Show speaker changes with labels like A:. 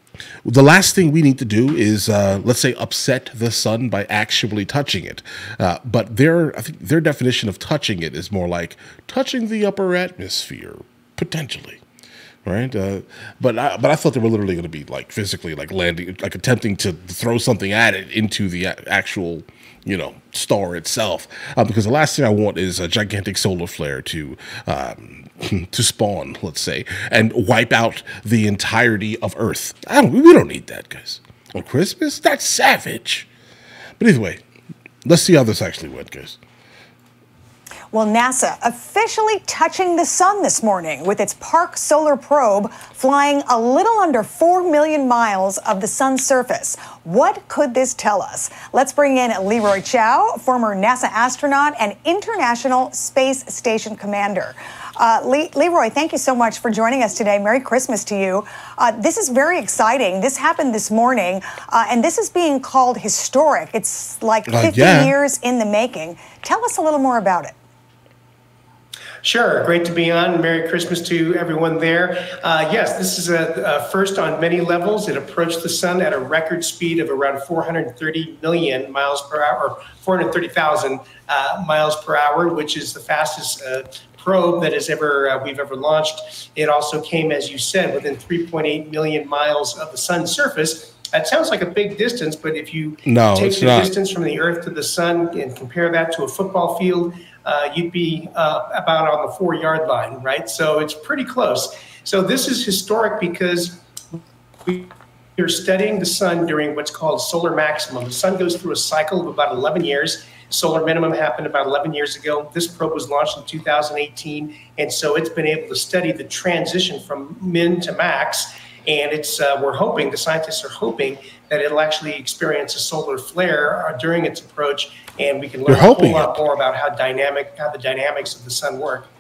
A: the last thing we need to do is, uh, let's say, upset the sun by actually touching it. Uh, but their, I think their definition of touching it is more like touching the upper atmosphere, potentially. Right, uh, but I, but I thought they were literally going to be like physically like landing, like attempting to throw something at it into the actual you know star itself uh, because the last thing i want is a gigantic solar flare to um, to spawn let's say and wipe out the entirety of earth I don't, we don't need that guys on christmas that's savage but either way let's see how this actually went guys
B: well, NASA officially touching the sun this morning with its Parker Solar Probe flying a little under 4 million miles of the sun's surface. What could this tell us? Let's bring in Leroy Chiao, former NASA astronaut and International Space Station commander. Uh, Le- Leroy, thank you so much for joining us today. Merry Christmas to you. Uh, this is very exciting. This happened this morning, uh, and this is being called historic. It's like uh, 50 yeah. years in the making. Tell us a little more about it.
C: Sure, great to be on. Merry Christmas to everyone there. Uh, yes, this is a, a, first on many levels. It approached the sun at a record speed of around 430 million miles per hour, or 430,000 uh, miles per hour, which is the fastest uh, probe that has ever uh, we've ever launched. It also came, as you said, within 3.8 million miles of the sun's surface. That sounds like a big distance, but if you
A: no,
C: take the
A: not.
C: distance from the Earth to the sun and compare that to a football field, uh, you'd be uh, about on the four yard line, right? So it's pretty close. So this is historic because we are studying the sun during what's called solar maximum. The sun goes through a cycle of about 11 years. Solar minimum happened about 11 years ago. This probe was launched in 2018. And so it's been able to study the transition from min to max. And it's uh, we're hoping, the scientists are hoping that it'll actually experience a solar flare uh, during its approach, and we can learn a whole lot more about how dynamic, how the dynamics of the sun work.